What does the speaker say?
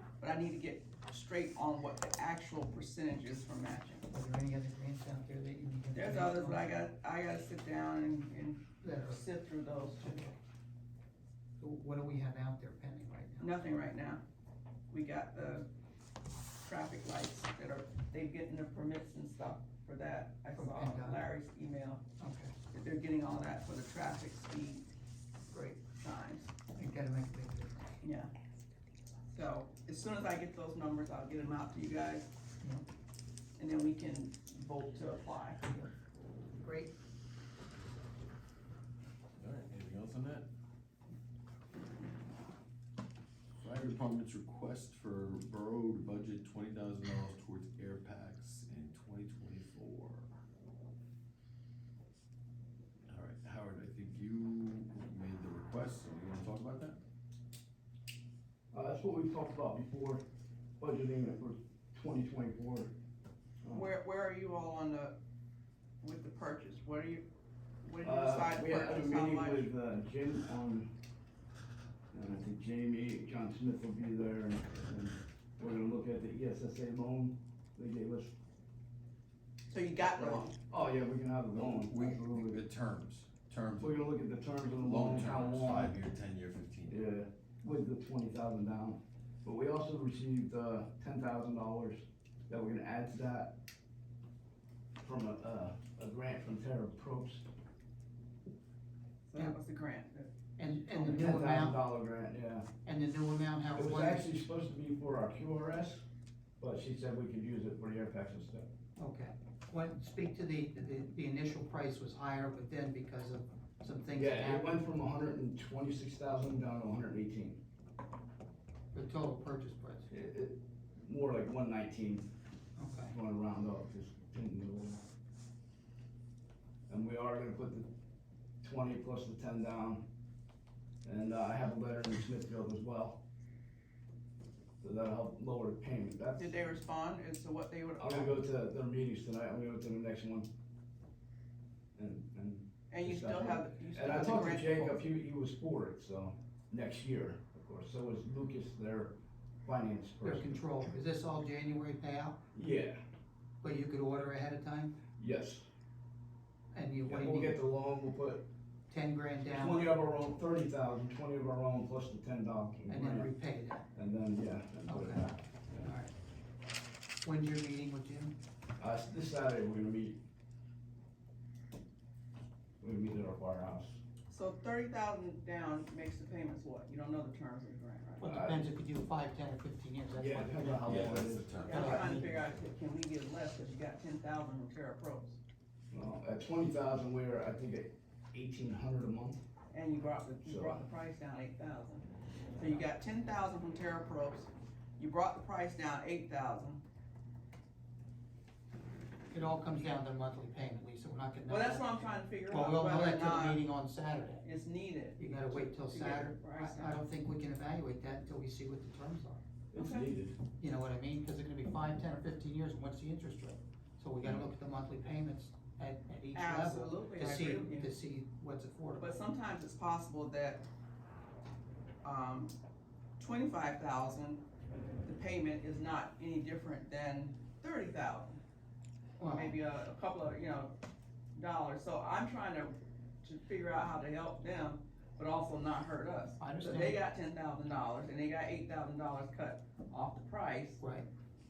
But I need to get straight on what the actual percentage is for matching. Are there any other grants out there that you need? to- There's others, but I gotta, I gotta sit down and, and That are- sit through those too. so What do we have out there pending right now? Nothing right now. We got the traffic lights that are, they getting the permits and stuff for that. I From saw PennDOT. Larry's email, Okay, that they're getting all that for the traffic speed great, signs, it's gotta make a big difference. yeah. So, as soon as I get those numbers, I'll get them out to you guys. Yeah. And then we can vote to apply. Great, Alright, anything else on that? Fire department's request for borough to budget twenty thousand dollars towards air packs in twenty twenty-four. Alright, Howard, I think you made the request, so you wanna talk about that? Uh, that's what we talked about before, budgeting it for twenty twenty-four. Um, Mm. Where, where are you all on the, with the purchase? What are you, what did you Uh, decide we had a purchase, how meeting much? with, uh, Jim on, and I think Jamie, John Smith will be there, and, and we're gonna look at the E ESSA loan they gave us. So you got the Right. loan? Oh, yeah, we can have the loan, We, absolutely. the terms, terms, We're gonna look at the terms of the long loan, how terms, long. five year, ten year, fifteen year. Yeah, with the twenty thousand down, but we also received, uh, ten thousand dollars that we're gonna add to that from a, uh, a grant from Terra Probst, So that was the grant. and, a and the ten new thousand amount, dollar grant, yeah. and the new amount, how Oh, It was what is- actually supposed to be for our QRS, but she said we could use it for the air packs and stuff. Okay, when, speak to the, the, the initial price was higher, but then because of some things that Yeah, it happened, went from hundred and twenty-six thousand down to hundred and eighteen, the total purchase price, it, it, more like one nineteen. okay. I'm gonna round up, just pin the little. And we are gonna put the twenty plus the ten down, and uh, I have a letter from Smithfield as well. So that'll help lower the payment, that's, Did they respond as to what they would? I'm gonna go to their meetings tonight, I'm gonna go to the next one. And, and, And you still have, you still and I have the talked to grant. Jacob, he, he was for it, so, next year, of course, so is Lucas, their finance Their person. control, is this all January payout, Yeah, but you could order ahead of time, yes, and you, what do and you we'll need, get the loan, we'll put ten grand down, Twenty of our own, thirty thousand, twenty of our own, plus the ten dollars. and then repay that, And then, yeah. and put it Okay. back. alright. When's your meeting with Jim? Uh, s- this Saturday, we're gonna meet. We're gonna meet at our firehouse. So thirty thousand down makes the payments what? You don't know the terms of the grant, right? Well, it depends if you do five, ten, or fifteen years, that's Yeah, what. it depends on how long Yeah, it that's is. the term. I'm Yeah. trying to figure out, if- can we get less, cause you got ten thousand from Terra Pros, Well, At twenty thousand, we're, I think, at eighteen hundred a month. and you brought the, you So- brought the price down eight thousand. So you got ten thousand from Terra Pros, you brought the price down eight thousand. It all comes down to monthly payment, Lisa, we're not getting. Well, that's what I'm trying to figure Well, out, we'll know whether or that till the not meeting on Saturday, it's needed. you gotta wait till to get the Saturday, price I, I down. don't think we can evaluate that until we see what the terms are, It's Okay. needed. you know what I mean, cause it's gonna be five, ten, or fifteen years, and what's the interest rate? So we gotta look at the monthly payments at, at each level, Absolutely, to I see, agree with you. to see what's affordable. But sometimes it's possible that, um, twenty-five thousand, the payment is not any different than thirty thousand. Well, Maybe a, a couple of, you know, dollars, so I'm trying to, to figure out how to help them, but also not hurt us. I So they understand, got ten thousand dollars, and they got eight thousand dollars cut off the price. right.